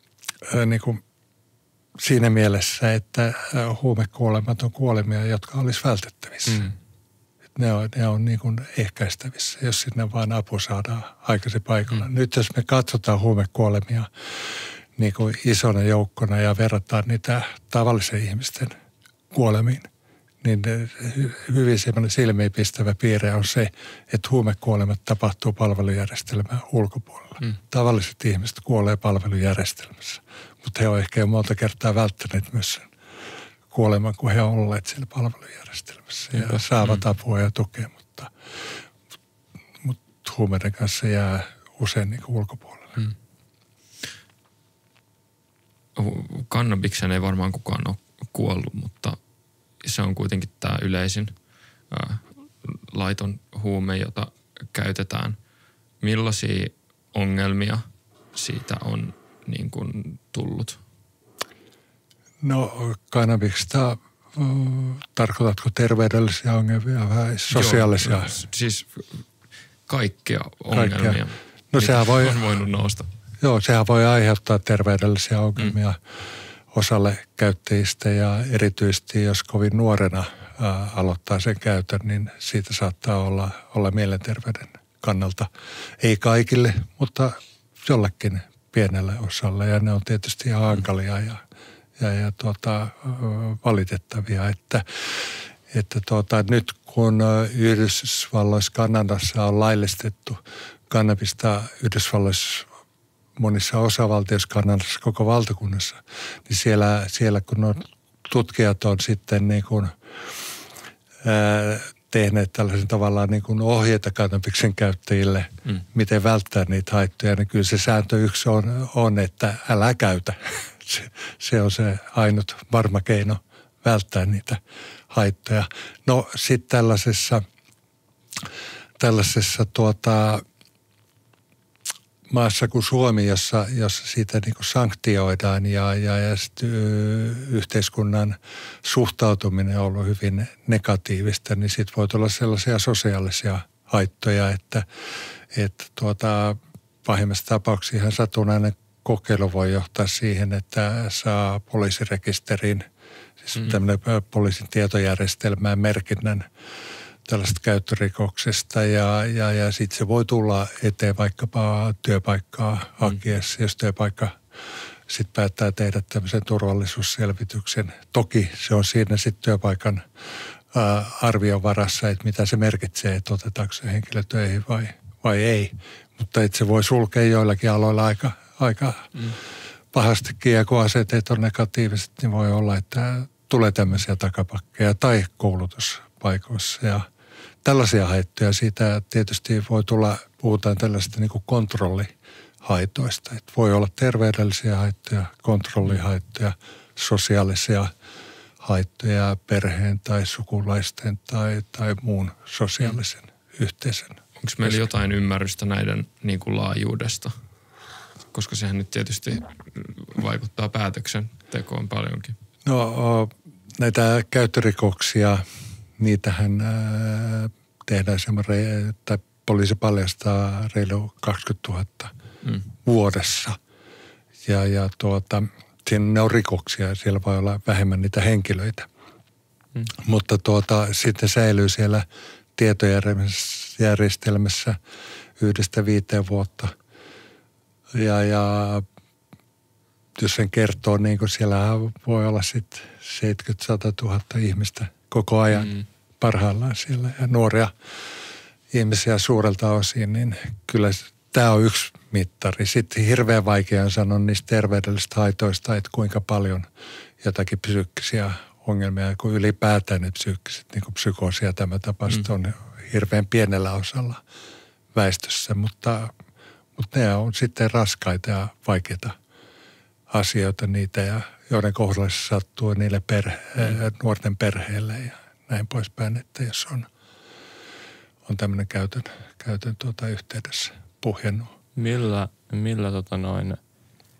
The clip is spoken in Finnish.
äh, niin kuin siinä mielessä, että huumekuolemat on kuolemia, jotka olisi vältettävissä. Mm ne on, ne on niin kuin ehkäistävissä, jos sinne vaan apu saadaan aikaisin paikalla. Mm. Nyt jos me katsotaan huumekuolemia niin kuin isona joukkona ja verrataan niitä tavallisen ihmisten kuolemiin, niin hyvin semmoinen silmiinpistävä piirre on se, että huumekuolemat tapahtuu palvelujärjestelmän ulkopuolella. Mm. Tavalliset ihmiset kuolee palvelujärjestelmässä, mutta he on ehkä jo monta kertaa välttäneet myös sen kuoleman, kun he ovat olleet siellä palvelujärjestelmässä ja saavat mm. apua ja tukea, mutta, mutta huumeiden kanssa jää usein niin ulkopuolelle. Mm. Kannabiksen ei varmaan kukaan ole kuollut, mutta se on kuitenkin tämä yleisin ää, laiton huume, jota käytetään. Millaisia ongelmia siitä on niin kuin tullut? No kannabista tarkoitatko terveydellisiä ongelmia vai sosiaalisia? Joo, siis kaikkia ongelmia, kaikkea. No sehän voi, on voinut nousta. Joo, sehän voi aiheuttaa terveydellisiä ongelmia mm. Osalle käyttäjistä ja erityisesti jos kovin nuorena aloittaa sen käytön, niin siitä saattaa olla, olla mielenterveyden kannalta. Ei kaikille, mutta jollekin pienelle osalle ja ne on tietysti ihan hankalia ja ja, ja tuota, valitettavia, että, että tuota, nyt kun Yhdysvalloissa, Kanadassa on laillistettu kannabista Yhdysvalloissa monissa osavaltioissa, Kanadassa, koko valtakunnassa, niin siellä, siellä kun on, tutkijat on sitten niin kuin, ää, tehneet tällaisen tavallaan niin kuin ohjeita kannabiksen käyttäjille, mm. miten välttää niitä haittoja, niin kyllä se sääntö yksi on, on että älä käytä se, se on se ainut varma keino välttää niitä haittoja. No sitten tällaisessa, tällaisessa tuota, maassa kuin Suomi, jossa, jossa siitä niin kuin sanktioidaan ja, ja, ja yhteiskunnan suhtautuminen on ollut hyvin negatiivista, niin sitten voi tulla sellaisia sosiaalisia haittoja, että, että tuota, pahimmassa tapauksessa ihan satunnainen kokeilu voi johtaa siihen, että saa poliisirekisterin, siis mm. tämmöinen poliisin tietojärjestelmään merkinnän tällaista käyttörikoksesta ja, ja, ja sitten se voi tulla eteen vaikkapa työpaikkaa hakiessa, mm. jos työpaikka sitten päättää tehdä tämmöisen turvallisuusselvityksen. Toki se on siinä sitten työpaikan ää, arvion varassa, että mitä se merkitsee, että otetaanko se henkilö töihin vai, vai ei. Mutta että se voi sulkea joillakin aloilla aika, aika mm. pahastikin ja kun asenteet on negatiiviset, niin voi olla, että tulee tämmöisiä takapakkeja tai koulutuspaikoissa ja tällaisia haittoja. Siitä tietysti voi tulla, puhutaan tällaista niin kuin kontrollihaitoista. Että voi olla terveydellisiä haittoja, kontrollihaittoja, sosiaalisia haittoja perheen tai sukulaisten tai, tai muun sosiaalisen yhteisön. Onko meillä jotain ymmärrystä näiden niin kuin laajuudesta? Koska sehän nyt tietysti vaikuttaa päätöksentekoon paljonkin. No näitä käyttörikoksia, niitähän tehdään semmoinen, että poliisi paljastaa reilu 20 000 mm. vuodessa. Ja, ja tuota, siinä ne on rikoksia, siellä voi olla vähemmän niitä henkilöitä. Mm. Mutta tuota, sitten säilyy siellä tietojärjestelmässä yhdestä viiteen vuotta. Ja, ja jos sen kertoo, niin kuin siellä voi olla sitten 70 000 ihmistä koko ajan mm. parhaillaan siellä ja nuoria ihmisiä suurelta osin, niin kyllä tämä on yksi mittari. Sitten hirveän vaikea on sanoa niistä terveydellisistä haitoista, että kuinka paljon jotakin psyykkisiä ongelmia, kun ylipäätään ne psyykkiset, niin kuin psykoosia tämä tapaus mm. on hirveän pienellä osalla väestössä, mutta, mutta ne on sitten raskaita ja vaikeita asioita niitä, ja joiden kohdalla se sattuu niille perhe, mm. nuorten perheille ja näin poispäin, että jos on, on tämmöinen käytön, käytön tuota yhteydessä puhjennut. Millä, millä tota noin,